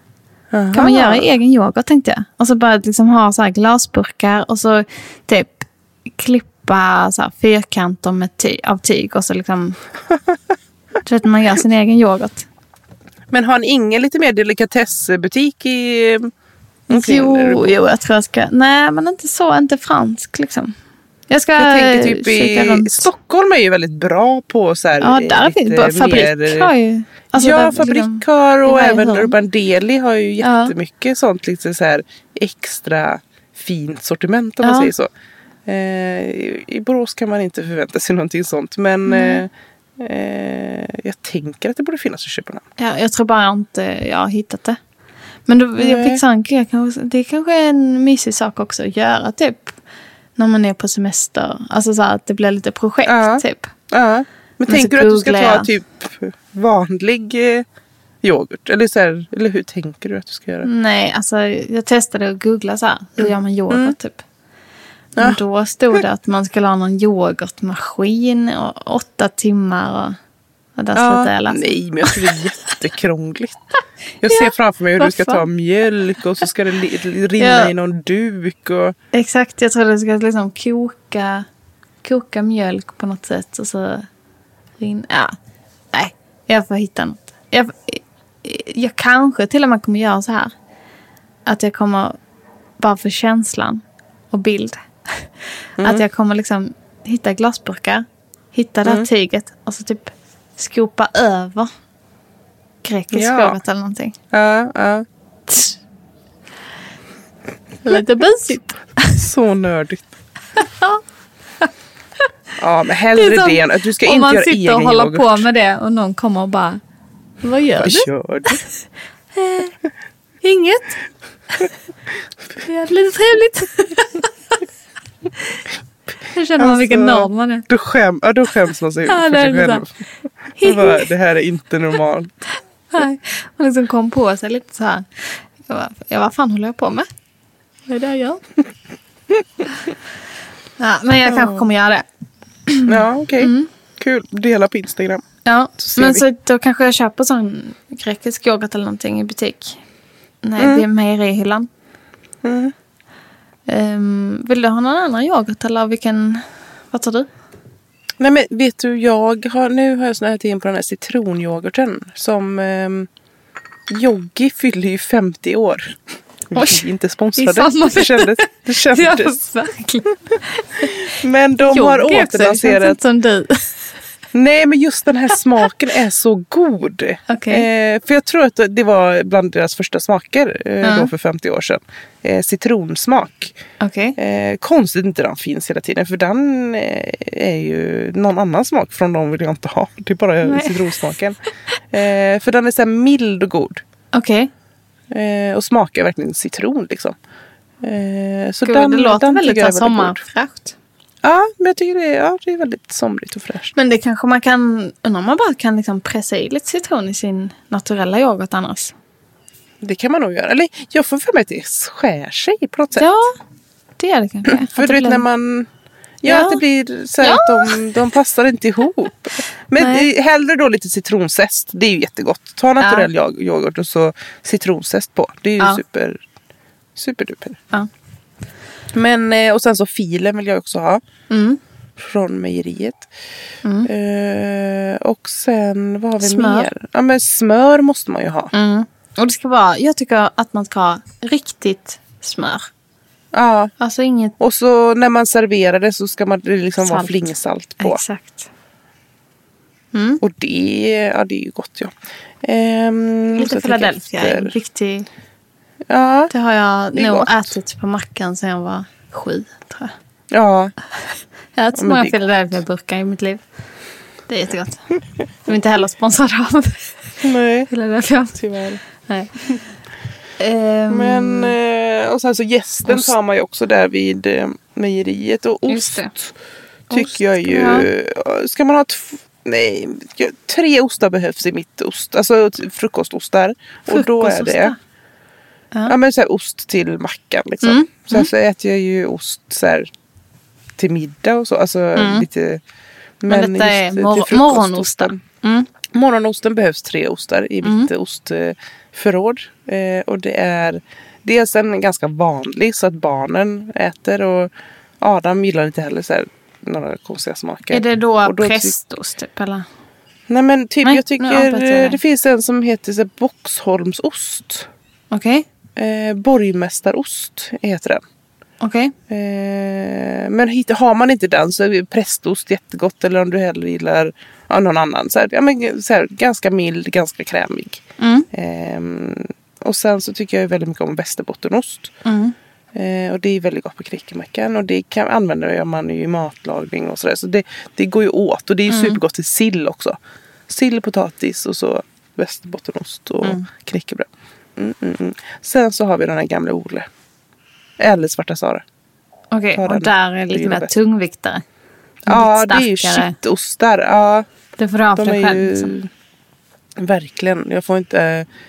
Kan man göra egen yoghurt tänkte jag. Och så bara liksom ha så här glasburkar och så typ klipp, klippa så här, fyrkanter med ty- av tyg och så liksom... Du vet, man gör sin egen yoghurt. Men har ni ingen lite mer delikatessbutik i... eh, omkring Jo, där du jo, bor? jag tror jag ska... Nej, men inte så. Inte fransk liksom. Jag ska Jag tänker typ kika i runt. Stockholm är ju väldigt bra på så här. Ja, eh, där finns lite det. Fabrik mer- eh, har ju... alltså, ja, där Fabrik liksom- har i och varje även hörn. Urban Deli har ju Ja. jättemycket sånt lite så här extra fint sortiment om man Ja. säger så. Eh, i- I Borås kan man inte förvänta sig någonting sånt men eh, eh, jag tänker att det borde finnas i Köpenhamn. Ja, jag tror bara inte jag har hittat det. Men då, jag Nej. fick tanken, jag kanske, det är kanske är en mysig sak också att göra typ. När man är på semester. Alltså så här, att det blir lite projekt Ja. typ. Ja. Men så tänker du att du ska googlar ta jag. typ vanlig eh, yoghurt? Eller, så här, eller hur tänker du att du ska göra? Nej, alltså jag testade att googla så här. Hur gör man yoghurt typ? Men Mm. Ja. då stod det att man skulle ha någon yoghurtmaskin och åtta timmar och, och där Ja, slutade jag läsa. nej, men jag tror det är jättekrångligt. Jag ser framför mig hur du ska varför? ta mjölk och så ska det li- li- rinna Ja. i någon duk. Och, Exakt, jag tror det ska liksom koka, koka mjölk på något sätt och så rinna. Ja. Nej, jag får hitta något. Jag, jag kanske till och med kommer göra så här. Att jag kommer, bara för känslan och bild, att jag kommer liksom hitta glasburkar, hitta det här tyget och så typ skopa över grekisk Ja. yoghurt eller någonting. ja, ja. Lite busigt. Så nördigt. ja, men Det är hellre det, som än att du ska om inte man göra sitter egen och håller yoghurt. på med det och någon kommer och bara Vad gör Vad du? gör du? Inget. Vi hade lite trevligt. Jag känner man vilken Alltså, nörd man är. Då, skäm, ja, då skäms man sig Ja, för det är sig det själv. Jag bara, det här är inte normalt. Nej, Man liksom kom på sig lite så här. Jag bara, ja, vad fan håller jag på med? Vad är det jag gör? Ja, men jag kanske kommer göra det. Ja, okej. Mm. Kul. Dela på Instagram. Ja, Så ser men vi. så då kanske jag köper sån grekisk yoghurt eller någonting i butik. Nej, Mm. vid mejerihyllan. Ehm, vill du ha någon annan yoghurt eller vilken? Vad tar du? Nej men vet du, jag har, nu har jag snöat in på den här citronyoghurten som ehm, Yogi fyller ju 50 år. Oj. Vi är inte I sponsrade. samma- Det kändes. Det kändes. verkligen. Men de har återlanserat. som du. Nej men just den här smaken är så god. Okej. Eh, för jag tror att det var bland deras första smaker eh, Ja. då för 50 år sedan. Eh, citronsmak. Okej. Eh, konstigt inte den finns hela tiden för den eh, är ju någon annan smak från dem vill jag inte ha. Det är bara Nej. citronsmaken. Eh, för den är så här mild och god. Okej. Eh, och smakar verkligen citron liksom. Eh, så Gud, Det låter tycker väldigt så jag här är god. sommarfräscht. Ja, men jag tycker det är, ja, det är väldigt somrigt och fräscht. Men det kanske man kan, undrar om man bara kan liksom pressa i lite citron i sin naturella yoghurt annars. Det kan man nog göra. Eller jag får för mig att det skär sig på något sätt. Ja, det är det kanske. För Att du det vet blir- när man... Ja, Ja. att det blir så här Ja. att de, de passar inte ihop. Men Nej. eh, hellre då lite citronzest. Det är ju jättegott. Ta naturell ja. yoghurt och så citronzest på. Det är ju Ja. super, superduper. Ja. Men, eh, och sen så filen vill jag också ha. Mm. Från mejeriet. Eh, och sen, vad har vi Smör. mer? Ja, men smör måste man ju ha. Mm. Och det ska vara, jag tycker att man ska ha riktigt smör. Ja. Alltså inget... Och så när man serverar det så ska man, det liksom vara Salt. flingsalt på. Exakt. Och det, ja, det är ju gott ja. Ehm, så Lite jag tänker Philadelphia är en efter. riktig... Ja, Det har jag Det är nog gott. ätit på mackan sedan jag var sju, tror jag. ja. Jag har ätit så Ja, men många det är gott. Philadelphia-burkar i mitt liv. Det är jättegott. De är inte heller sponsrade av Nej, Philadelphia. tyvärr. Nej. Ehm, Men, eh, och sen så gästen Ost. tar man ju också där vid eh, mejeriet. Och Just ost det. tycker Ost, jag ju... eh, Ska man ha tv- Nej, jag- tre ostar behövs i mitt ost. Alltså t- frukostostar. Och då är det... frukostostar. Ja. men så här, ost till mackan liksom. Mm, Sen så äter jag ju ost så här, till middag och så. Alltså lite... Mm. Men detta är just, eh, mor- till frukostosten. morgonosten. Mm. Morgonosten behövs tre ostar i mitt ostförråd. Eh, och det är dels en ganska vanlig så att barnen äter och Adam gillar inte heller så här några konstiga smaker. Är det då, Och då tyck- prästost typ eller? Nej men typ Nej, jag nu har jag tycker pratat med dig. eh, det finns en som heter så här, Boxholmsost. Okej, Eh, Borgmästarost heter den. okej. Eh, men hit, har man inte den så är ju prästost jättegott eller om du hellre gillar ja, någon annan. Så här, ja, men, så här, ganska mild, ganska krämig. Mm. Ehm, och sen så tycker jag ju väldigt mycket om västerbottenost. Mm. Eh, och det är väldigt gott på krickemackan och det kan använda man ju i matlagning och sådär. Så det, det går ju åt och det är ju Mm. supergott till sill också. Sill, potatis och så västerbottenost och knäckebröd. Mm, mm, mm. Sen så har vi den här gamla Ole. Eller Svarta Sara. Okej, Ta och den. där Det är lite är mer det bästa. tungviktare. Ja, Lite det är ju starkare. shitostar. Ja, Det får du ha för de dig är själv. ju... Liksom. Verkligen. Jag får inte